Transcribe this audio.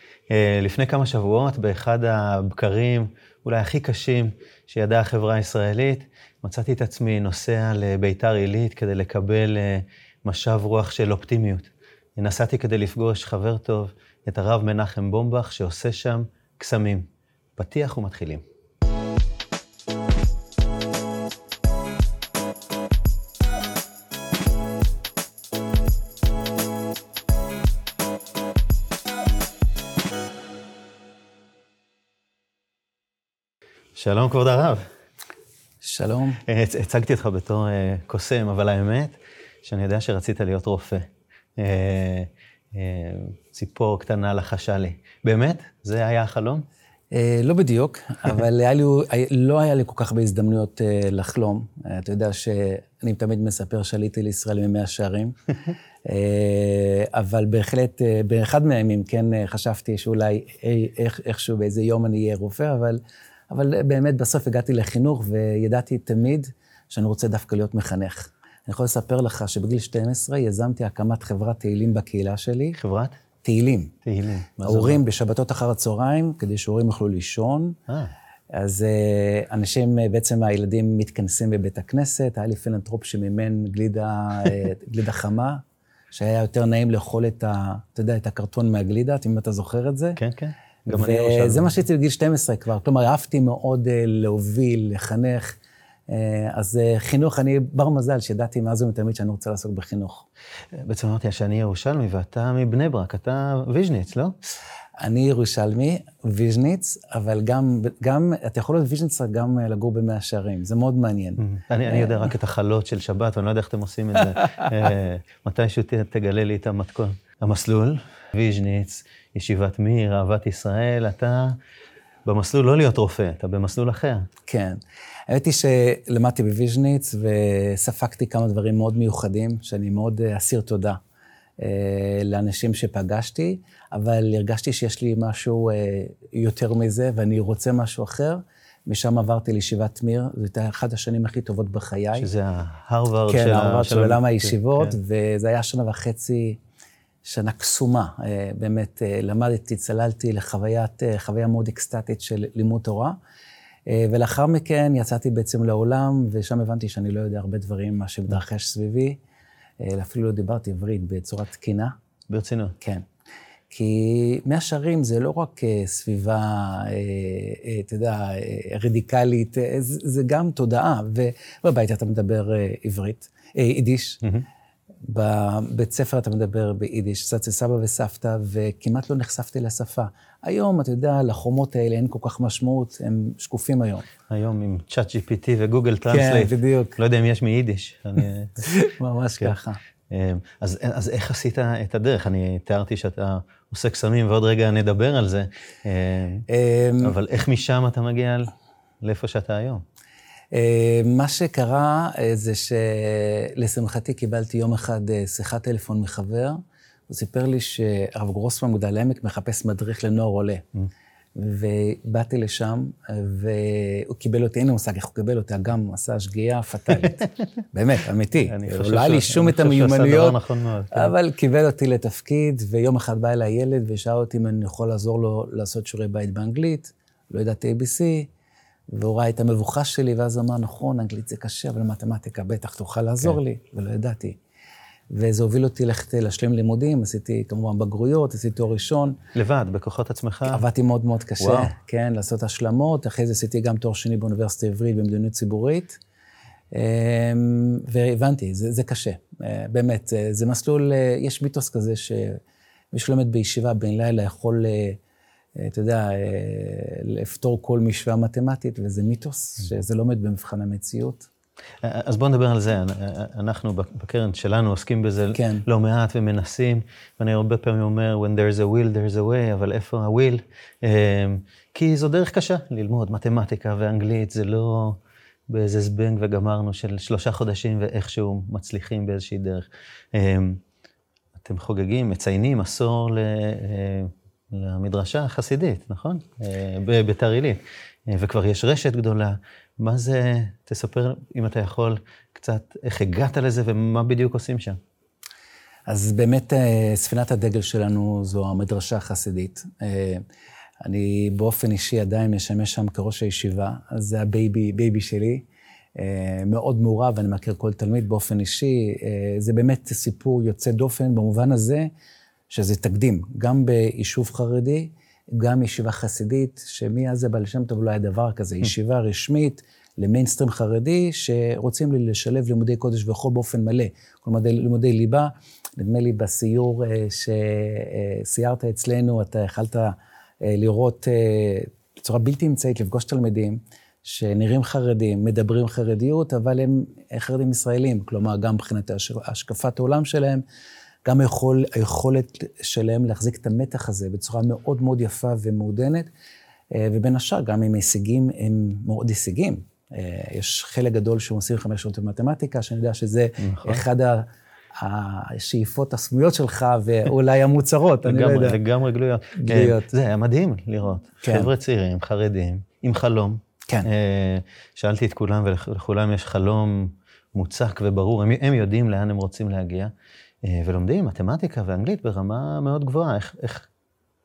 אה, לפני כמה שבועות, באחד הבקרים אולי הכי קשים שידעה החברה הישראלית, מצאתי את עצמי נוסע לביתר עילית כדי לקבל אה, משב רוח של אופטימיות. נסעתי כדי לפגוש חבר טוב, את הרב מנחם בומבך, שעושה שם קסמים. פתיח ומתחילים. שלום, כבוד הרב. שלום. אה, הצגתי אותך בתור אה, קוסם, אבל האמת, שאני יודע שרצית להיות רופא. אה, ציפור קטנה לחשה לי. באמת? זה היה החלום? לא בדיוק, אבל היה לי, לא היה לי כל כך הרבה הזדמנויות לחלום. אתה יודע שאני תמיד מספר שעליתי לישראל ממאה שערים, אבל בהחלט, באחד מהימים כן חשבתי שאולי איכשהו באיזה יום אני אהיה רופא, אבל... אבל באמת בסוף הגעתי לחינוך וידעתי תמיד שאני רוצה דווקא להיות מחנך. אני יכול לספר לך שבגיל 12 יזמתי הקמת חברת תהילים בקהילה שלי. חברת? תהילים. תהילים. ההורים בשבתות אחר הצהריים, כדי שהורים יוכלו לישון. אה. אז uh, אנשים, uh, בעצם הילדים מתכנסים בבית הכנסת, היה לי פילנטרופ שמימן גלידה, גלידה חמה, שהיה יותר נעים לאכול את ה... אתה יודע, את הקרטון מהגלידה, אם אתה זוכר את זה. כן, כן. וזה מה שהייתי בגיל 12 כבר. כלומר, אהבתי מאוד אה, להוביל, לחנך. אה, אז אה, חינוך, אני בר מזל שידעתי מאז ומתמיד שאני רוצה לעסוק בחינוך. בעצם אמרתי שאני ירושלמי ואתה מבני ברק, אתה ויז'ניץ, לא? אני ירושלמי, ויז'ניץ, אבל גם, גם, אתה יכול להיות ויז'ניץ גם לגור במאה שערים, זה מאוד מעניין. אני, אני יודע רק את החלות של שבת, ואני לא יודע איך אתם עושים את זה. מתישהו תגלה לי את המתכון. המסלול, ויז'ניץ, ישיבת מיר, אהבת ישראל, אתה במסלול לא להיות רופא, אתה במסלול אחר. כן. האמת היא שלמדתי בוויז'ניץ וספגתי כמה דברים מאוד מיוחדים, שאני מאוד אה, אסיר תודה אה, לאנשים שפגשתי, אבל הרגשתי שיש לי משהו אה, יותר מזה ואני רוצה משהו אחר. משם עברתי לישיבת מיר, זו הייתה אחת השנים הכי טובות בחיי. שזה ההרווארד כן, של... כן, ההרווארד של עולם הישיבות, כן. וזה היה שנה וחצי שנה קסומה. אה, באמת אה, למדתי, צללתי לחוויית, אה, חוויה מאוד אקסטטית של לימוד תורה. ולאחר מכן יצאתי בעצם לעולם, ושם הבנתי שאני לא יודע הרבה דברים, מה שמתרחש סביבי. אפילו לא דיברתי עברית בצורה תקינה. ברצינות. כן. כי מאה שערים זה לא רק סביבה, אתה יודע, רדיקלית, זה גם תודעה. ובבית אתה מדבר עברית, יידיש. Mm-hmm. בבית ספר אתה מדבר ביידיש, קצת סבא וסבתא, וכמעט לא נחשפתי לשפה. היום, אתה יודע, לחומות האלה אין כל כך משמעות, הם שקופים היום. היום עם צ'אט GPT וגוגל טרנסלייט. כן, בדיוק. לא יודע אם יש מיידיש. ממש כן. ככה. אמ, אז, אז איך עשית את הדרך? אני תיארתי שאתה עושה קסמים, ועוד רגע נדבר על זה. אמ, אבל איך משם אתה מגיע לאיפה שאתה היום? אה, מה שקרה אה, זה שלשמחתי קיבלתי יום אחד אה, שיחת טלפון מחבר, הוא סיפר לי שהרב גרוסמן מגדל העמק מחפש מדריך לנוער עולה. Mm. ובאתי לשם, והוא קיבל אותי, אין לי מושג איך הוא קיבל אותי, גם עשה שגיאה פטאלית. באמת, אמיתי. לא היה לי שום את המיומנויות, נכון כן. אבל קיבל אותי לתפקיד, ויום אחד בא אליי ילד ושאל אותי אם אני יכול לעזור לו לעשות שיעורי בית באנגלית, לא ידעתי ABC, והוא ראה את המבוכה שלי, ואז הוא אמר, נכון, אנגלית זה קשה, אבל מתמטיקה בטח תוכל לעזור כן. לי, ולא ידעתי. וזה הוביל אותי ללכת להשלים לימודים, עשיתי כמובן בגרויות, עשיתי תואר ראשון. לבד, בכוחות עצמך? עבדתי מאוד מאוד קשה, וואו. כן, לעשות השלמות, אחרי זה עשיתי גם תואר שני באוניברסיטה העברית במדיניות ציבורית. אמ, והבנתי, זה, זה קשה, אה, באמת, זה מסלול, אה, יש מיתוס כזה שמי שלומד בישיבה בן לילה יכול אה, אה, אתה יודע, אה, לפתור כל משוואה מתמטית, וזה מיתוס. שזה לא עומד במבחן המציאות. אז בואו נדבר על זה. אנחנו בקרן שלנו עוסקים בזה כן. לא מעט ומנסים, ואני הרבה פעמים אומר, when there's a will, there's a way, אבל איפה ה-will? אה, כי זו דרך קשה ללמוד מתמטיקה ואנגלית, זה לא באיזה זבנג וגמרנו של שלושה חודשים ואיכשהו מצליחים באיזושהי דרך. אתם חוגגים, מציינים עשור ל... למדרשה החסידית, נכון? אה, בביתר עילית. אה, וכבר יש רשת גדולה. מה זה, תספר, אם אתה יכול, קצת איך הגעת לזה ומה בדיוק עושים שם. אז באמת אה, ספינת הדגל שלנו זו המדרשה החסידית. אני באופן אישי עדיין משמש שם כראש הישיבה, אז זה הבייבי, בייבי שלי. מאוד מעורב, אני מכיר כל תלמיד באופן אישי. זה באמת סיפור יוצא דופן במובן הזה שזה תקדים, גם ביישוב חרדי, גם ישיבה חסידית, שמאז זה בעל שם טוב לא היה דבר כזה, ישיבה רשמית למיינסטרים חרדי, שרוצים לשלב לימודי קודש וחול באופן מלא, כלומר לימודי ליבה. נדמה לי בסיור אה, שסיירת אצלנו, אתה יכלת אה, לראות אה, בצורה בלתי אמצעית, לפגוש תלמידים שנראים חרדים, מדברים חרדיות, אבל הם חרדים ישראלים, כלומר, גם מבחינת השקפת העולם שלהם, גם היכול, היכולת שלהם להחזיק את המתח הזה בצורה מאוד מאוד יפה ומעודנת, ובין השאר, גם עם הישגים, הם מאוד הישגים. יש חלק גדול שהם עושים חמש שעות במתמטיקה, שאני יודע שזה נכון. אחד ה... השאיפות הסמויות שלך, ואולי המוצרות, אני לא יודע. לגמרי גלויות. גלויות. זה היה מדהים לראות. כן. חבר'ה צעירים, חרדים, עם חלום. כן. אה, שאלתי את כולם, ולכולם יש חלום מוצק וברור, הם, הם יודעים לאן הם רוצים להגיע, אה, ולומדים מתמטיקה ואנגלית ברמה מאוד גבוהה. איך, איך,